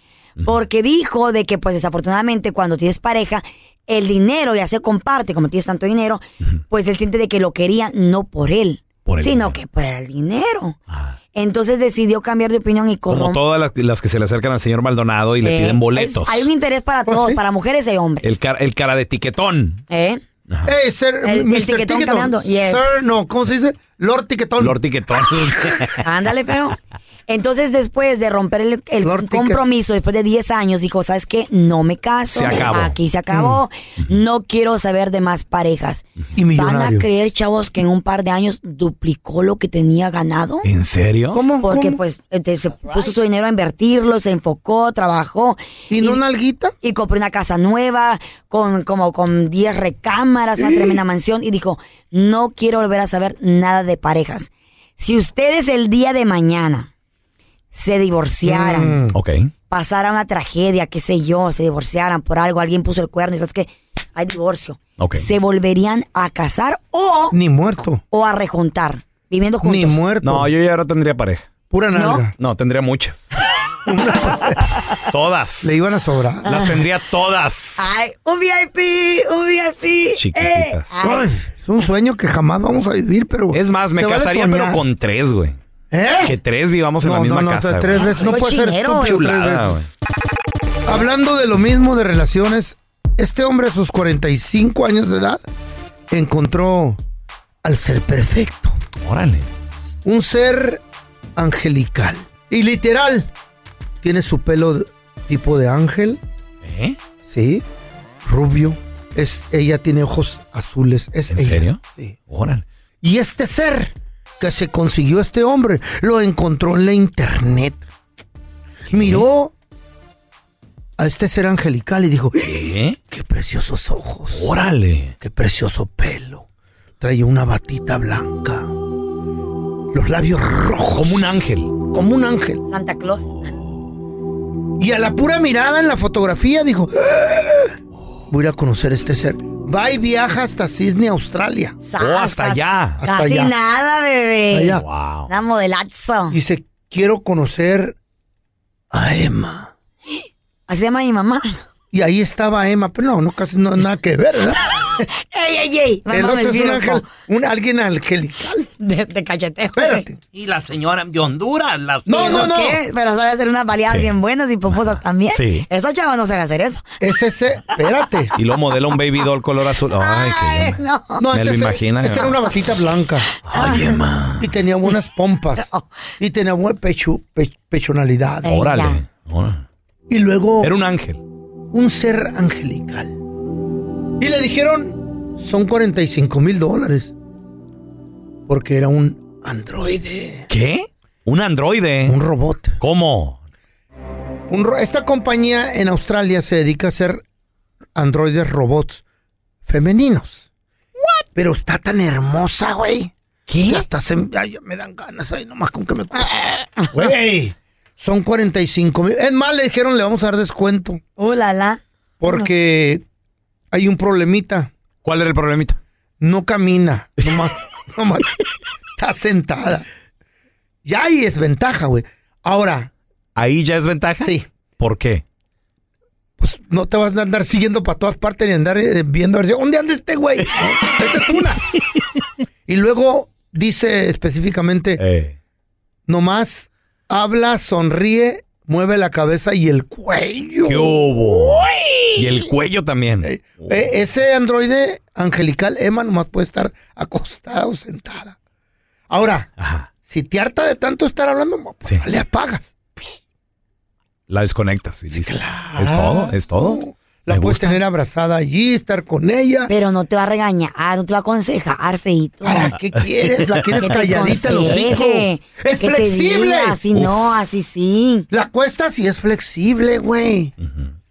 Porque dijo de que pues desafortunadamente cuando tienes pareja, el dinero ya se comparte, como tienes tanto dinero, pues él siente de que lo quería no por él, Por el dinero. sino Ah. que por el dinero. Ah. Entonces decidió cambiar de opinión y Como corrom- todas las, las que se le acercan al señor Maldonado y le Eh, piden boletos. es- hay un interés para Pues todos, sí. para mujeres y hombres. el, cara, el cara de tiquetón. ¿Eh? Ey, sir, El- el Mr. tiquetón caminando, yes. Sir, no, ¿cómo se dice? Lord Tiquetón. Lord Tiquetón. Ándale, feo. Entonces, después de romper el, el Lord Tickets. compromiso, después de 10 años, dijo, ¿sabes qué? No me caso. Se acabó. Aquí se acabó. No quiero saber de más parejas. Mm. Y millonario. ¿Van a creer, chavos, que en un par de años duplicó lo que tenía ganado? ¿En serio? ¿Cómo? Porque, ¿Eh? ¿Cómo? pues, este, se puso su dinero a invertirlo, se enfocó, trabajó. ¿Y no nalguita? y compró una casa nueva, con como con 10 recámaras, una tremenda mansión, y dijo, no quiero volver a saber nada de parejas. Si ustedes el día de mañana se divorciaran, Ok. pasara una tragedia, qué sé yo, se divorciaran por algo, alguien puso el cuerno y sabes que hay divorcio. Ok. Se volverían a casar o, Ni muerto. o a rejuntar, viviendo juntos. Ni muerto. No, yo ya no tendría pareja. Pura nalga. No, tendría muchas. todas. Le "Ah". iban a sobrar. Ah, Las tendría todas. Ay, un VIP, un VIP. Chiquititas. eh, ay. Ay, es un sueño que jamás vamos a vivir, pero. Es más, me se vale casaría, soñar. pero con tres, güey. ¿Eh? Que tres vivamos en la No, misma no, no, casa. tres güey. veces. No Qué puede ser cochinero. estúpido tres Chulada, veces. güey. Hablando de lo mismo de relaciones, este hombre a sus 45 años de edad encontró al ser perfecto, Órale. un ser angelical. Y literal, tiene su pelo de- tipo de ángel, ¿Eh? sí, rubio. Es, ella tiene ojos azules. Es ¿En ella. serio? Sí. Órale. Y este ser que se consiguió este hombre lo encontró en la internet. Miró a este ser angelical y dijo, ¿Eh? qué preciosos ojos, Órale. qué precioso pelo. Traía una batita blanca, los labios rojos, Como un ángel. como un ángel. Santa Claus. Y a la pura mirada en la fotografía dijo, "Ah, voy a ir a conocer a este ser. Va y viaja hasta Sydney, Australia. Oh, hasta allá. Hasta Casi allá. nada, bebé. Allá. Wow. Una modelazo. Dice, quiero conocer a Emma. Así se llama mi mamá. Y ahí estaba Emma, pero no, no casi no, nada que ver, ¿verdad? Ey, ey, ey. El Mamá, otro es un me ángel, un alguien angelical. de, de cacheteo. Espérate. Y la señora de Honduras. La... No, no, no. ¿Qué? Pero sabe hacer unas baleadas Sí. bien buenas y pomposas también. Sí. Esos chavos no saben hacer eso. Es ese, espérate. Y lo modela un baby doll color azul. Ay, Ay, qué no. No, Me este, lo es- imagino. este era una vaquita blanca Oye, ma. y tenía buenas pompas y tenía buena pecho, pe- pechonalidad. Ey. Órale. Órale. Y luego Era un ángel. un ser angelical. Y le dijeron, son 45 mil dólares. Porque era un androide, ¿Qué? Un androide. un robot. ¿Cómo? Un ro- esta compañía en Australia se dedica a hacer androides robots femeninos. Pero está tan hermosa, güey. ¿Qué? Hasta se, ay, me dan ganas, ay, nomás con que me... Güey, son 45 mil. Es más, le dijeron, le vamos a dar descuento. Uh, la, la. Porque hay un problemita. ¿Cuál era el problemita? No camina. Nomás, nomás está sentada. Ya ahí es ventaja, güey. Ahora, Ahí ya es ventaja. sí. ¿Por qué? pues no te vas a andar siguiendo para todas partes ni andar eh, viendo a ver si- dónde anda este güey. Esa es una. y luego dice específicamente, Eh. nomás habla, sonríe, mueve la cabeza y el cuello. ¿Qué hubo? Y el cuello también. Eh, eh, ese androide angelical, Emma, nomás puede estar acostada o sentada. Ahora, Ajá. si te harta de tanto estar hablando, pues, Sí. le apagas. La desconectas. y listo. Es todo, es todo. La Me puedes gusta. tener abrazada allí, estar con ella. Pero no te va a regañar, no te va a aconsejar, feito. ¿Para qué quieres? ¿La quieres Que te calladita, los hijos? aconseje, ¡Es que te flexible! diga, así no, así sí. La cuesta sí es flexible, güey.